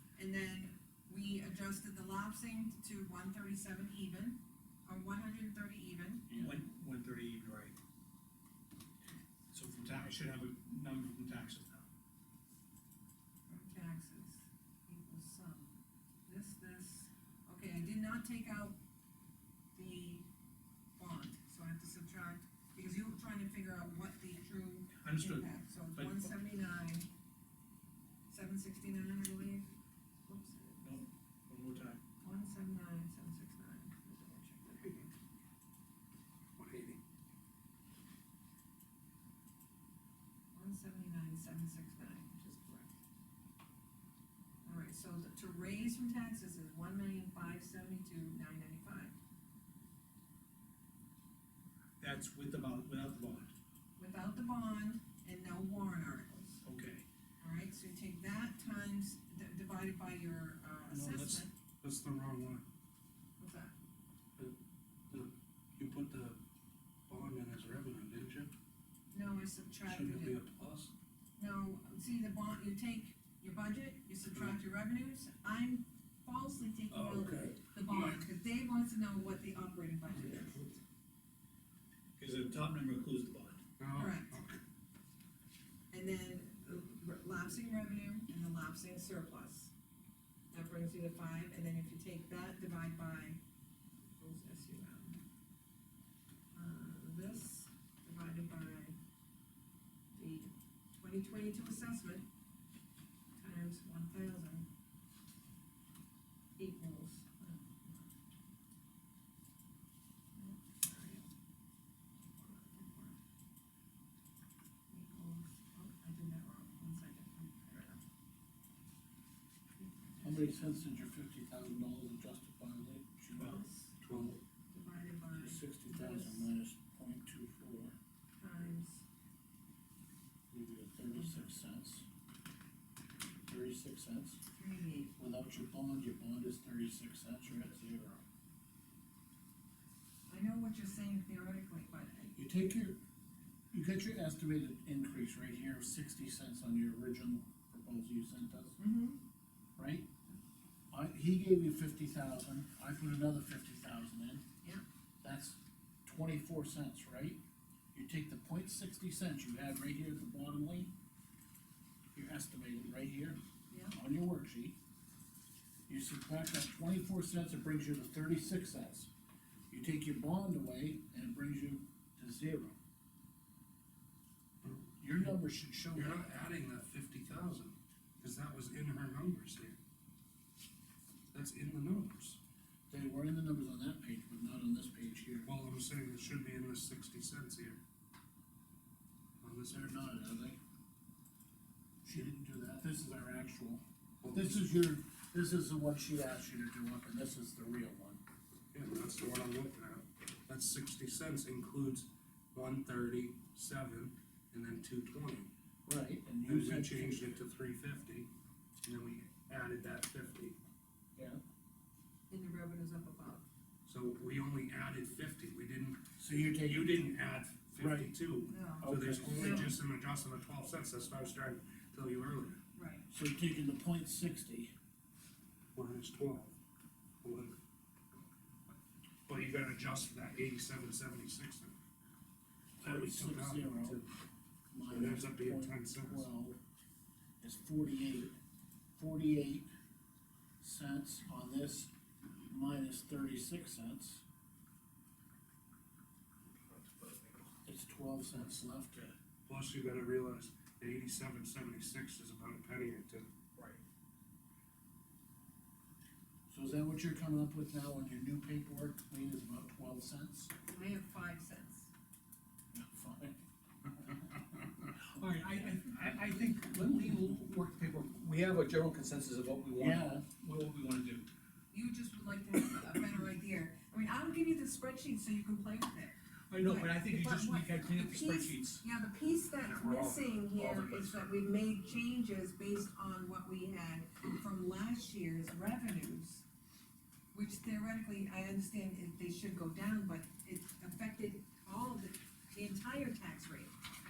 lapsing to one thirty-seven even, or one hundred and thirty even. One, one thirty even, right? So from tax, I should have a number from taxes now. From taxes equals sum, this, this, okay, I did not take out the bond, so I have to subtract, because you were trying to figure out what the true Understood, impact, so but- one seventy-nine, seven sixty-nine, I believe. Oops, one more time. one seven nine, seven six nine, double check that again. One eighty. One seventy-nine, seven six nine, which is correct. All right, so the- to raise from taxes is one million five seventy-two nine ninety-five, That's with the bond, without the bond, without the bond and no warrant articles. okay. All right, so you take that times, d- divided by your, uh, No, that's- assessment, That's the wrong one, what's that? you put the bond in as revenue, didn't you? No, I Shouldn't it subtracted be it. a plus? No, see, the bond, you take your budget, you subtract your revenues, I'm falsely taking Oh, out okay. the bond, because Dave wants to know what the operating budget is. Cause the top number includes the bond. Oh, Correct. okay. And then the r- lapsing revenue and the lapsing surplus. That brings you to five, and then if you take that, divide by, what's S U M? Uh, this divided by the twenty twenty-two assessment times one thousand equals. uh, uh, sorry. Equals, oh, I did that wrong, one second. How many cents did your fifty thousand dollars adjusted by late July? Equals Twelve, Divided by Sixty thousand minus point two four, times, leave you at thirty-six cents. Thirty-six cents, three, without your bond, your bond is thirty-six cents, you're at zero. I know what you're saying theoretically, but I- You take your, you get your estimated increase right here of sixty cents on your original proposal you sent us, Mm-hmm. right? I, he gave you fifty thousand, I put another fifty thousand in. Yeah. That's twenty-four cents, right? You take the point sixty cents you had right here at the bottom line, you're estimating right here yeah, on your worksheet. You subtract that twenty-four cents, it brings you to thirty-six cents. You take your bond away, and it brings you to zero. Your number should show you're that, not adding that fifty thousand, cause that was in her numbers here. That's in the numbers, they were in the numbers on that page, but not on this page here. well, I'm saying it should be in the sixty cents here. On this, They're not, are they? She didn't do that, this is our actual, well, this is your, this is the one she asked you to do up, and this is the real one. yeah, that's the one I'm looking at, that's sixty cents includes one thirty-seven and then two twenty. Right, And and we you said. changed it to three fifty, and then we added that fifty, Yeah, and the revenue's up above. so we only added fifty, we didn't, so you're taking. you didn't add fifty-two. No. So there's Okay. only just an adjustment of twelve cents, that's what I was trying to tell you earlier. Right, So you're taking the point sixty, Minus twelve. Well, you gotta adjust for that eighty-seven seventy-six, That we thirty-six took out zero, too. it minus ends up being point 10 cents. twelve, is forty-eight. Forty-eight cents on this, minus thirty-six cents. It's twelve cents left to. plus you gotta realize the eighty-seven seventy-six is about a penny or two. So is that what you're coming up with now on your new paperwork, Lean, is about twelve cents? I have five cents. Fine. All right, I, I, I, I think, let me work the paper, we have a general consensus of what we want, Yeah, what we wanna do. You just would like to have a better idea. I mean, I'll give you the spreadsheet so you can play with it. I know, but I think you But just, we what- gotta clean up the the piece- spreadsheets. Yeah, the piece that's We're all- missing all here the is best. that we've made changes based on what we had from last year's revenues, which theoretically, I understand it, they should go down, but it affected all of the, the entire tax rate.